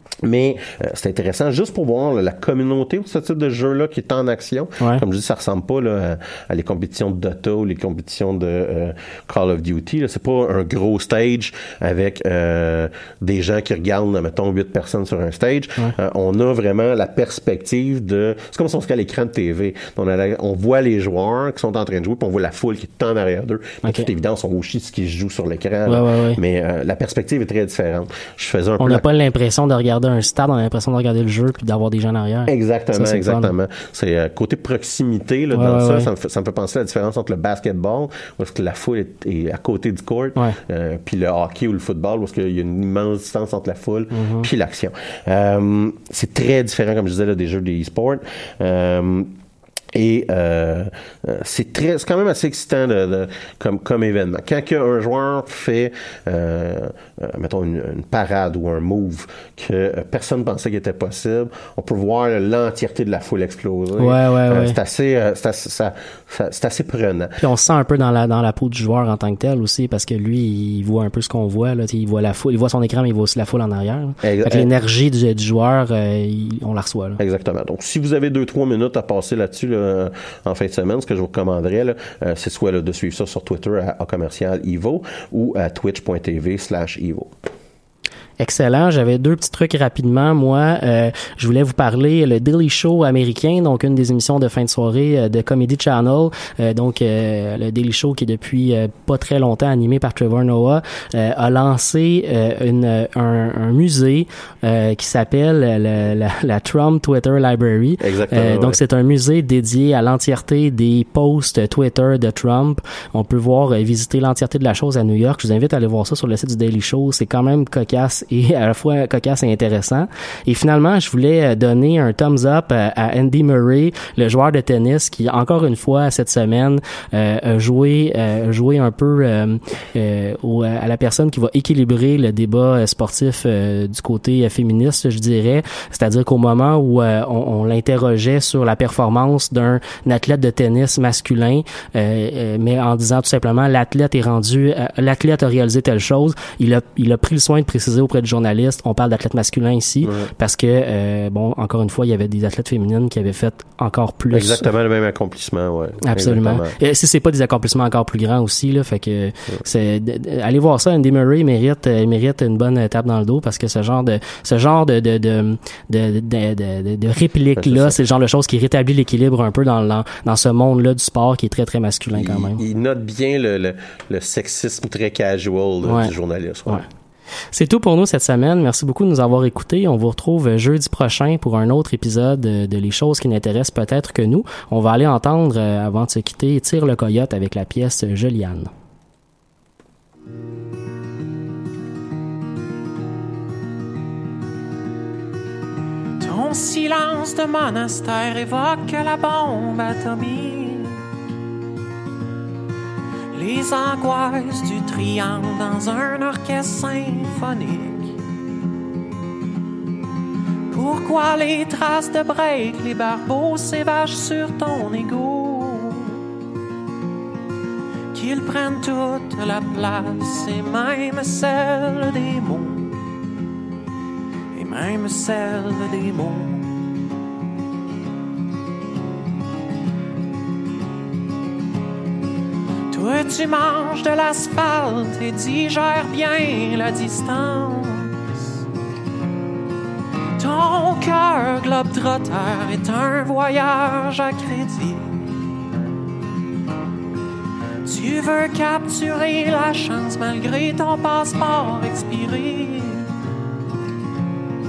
Mais euh, c'est intéressant juste pour voir là, la communauté de ce type de jeu-là qui est en action. Ouais. Comme je dis, ça ressemble pas là, à, à les compétitions de Dota ou les compétitions de euh, Call of Duty. C'est pas un gros stage avec euh, des gens qui regardent, mettons, huit personnes sur un stage. Euh, on a vraiment la perspective de... C'est comme si on se à l'écran de TV. On, a la- on voit les joueurs qui sont en train de jouer, puis on voit la foule qui est en arrière d'eux. De Ok. toute évidence, on voit aussi ce qui se joue sur l'écran. Ouais, ouais, ouais. Mais euh, la perspective est très différente. Je faisais un On n'a la- pas l'impression de regarder un stade, on a l'impression de regarder le jeu puis d'avoir des gens en arrière. Exactement, Ça, exactement. C'est euh, côté proximité là, Ouais, dans ouais, ça, ouais. ça me, fait, ça me fait penser à la différence entre le basketball, où est-ce que la foule est, est à côté du court, euh, puis le hockey ou le football, où est-ce qu'il y a une immense distance entre la foule Mm-hmm. puis l'action. Euh, c'est très différent, comme je disais, là, des jeux de e-sport. Et euh, euh, c'est très, c'est quand même assez excitant de, de- comme comme événement. Quand un joueur fait, euh, euh, mettons une, une parade ou un move que euh, personne pensait qu'il était possible, on peut voir l'entièreté de la foule exploser. Ouais, ouais, ouais. C'est assez, c'est assez, ça- ça- c'est assez prenant. Puis on se sent un peu dans la dans la peau du joueur en tant que tel aussi parce que lui il voit un peu ce qu'on voit là, il voit la foule, il voit son écran mais il voit aussi la foule en arrière. que l'énergie du, du joueur euh, il- on la reçoit là. Exactement. Donc, si vous avez deux, trois minutes à passer là-dessus là, en fin de semaine, ce que je vous recommanderais, euh, c'est soit de suivre ça sur Twitter à, à commercial Evo ou à twitch.tv slash Evo. Excellent. J'avais deux petits trucs rapidement. Moi, euh, je voulais vous parler le Daily Show américain, donc une des émissions de fin de soirée euh, de Comedy Channel. Euh, donc euh, le Daily Show qui est depuis euh, pas très longtemps animé par Trevor Noah euh, a lancé euh, une, un, un musée euh, qui s'appelle le- la, la Trump Twitter Library. Exactement, Euh, ouais. donc c'est un musée dédié à l'entièreté des posts Twitter de Trump. On peut voir visiter l'entièreté de la chose à New York. Je vous invite à aller voir ça sur le site du Daily Show. C'est quand même cocasse et à la fois cocasse et intéressant. Et finalement, je voulais euh, donner un thumbs up à, à Andy Murray, le joueur de tennis qui encore une fois cette semaine euh, a joué euh, joué un peu euh, euh, au- à la personne qui va équilibrer le débat euh, sportif euh, du côté euh, féministe, je dirais. C'est-à-dire qu'au moment où euh, on, l'interrogeait sur la performance d'un athlète de tennis masculin, euh, euh, mais en disant tout simplement l'athlète est rendu, euh, l'athlète a réalisé telle chose, il a, il a pris le soin de préciser auprès du journaliste, on parle d'athlète masculin ici, parce que euh, bon, encore une fois, il y avait des athlètes féminines qui avaient fait encore plus. Exactement le même accomplissement, ouais. Absolument. Exactement. Et si c'est pas des accomplissements encore plus grands aussi là, fait que c'est allez voir ça. Andy Murray mérite euh, mérite une bonne tape dans le dos parce que ce genre de ce genre de de de de, de, de, de- de réplique Ouais, c'est là, ça. c'est le genre de choses qui rétablit l'équilibre un peu dans dans, dans ce monde là du sport qui est très très masculin quand même. Il, il note bien le, le, le sexisme très casual là, du journaliste. ouais. C'est tout pour nous cette semaine. Merci beaucoup de nous avoir écoutés. On vous retrouve jeudi prochain pour un autre épisode de de Les choses qui n'intéressent peut-être que nous. On va aller entendre, euh, avant de se quitter, Tire le coyote avec la pièce Juliane. Ton silence de monastère évoque la bombe atomique. Les angoisses du triangle dans un orchestre symphonique. Pourquoi les traces de break, les barbeaux s'évachent sur ton égo? Qu'ils prennent toute la place et même celle des mots. même celle des mots. Tu manges de l'asphalte et digères bien la distance. Ton cœur globe-trotteur est un voyage à crédit. Tu veux capturer la chance malgré ton passeport expiré.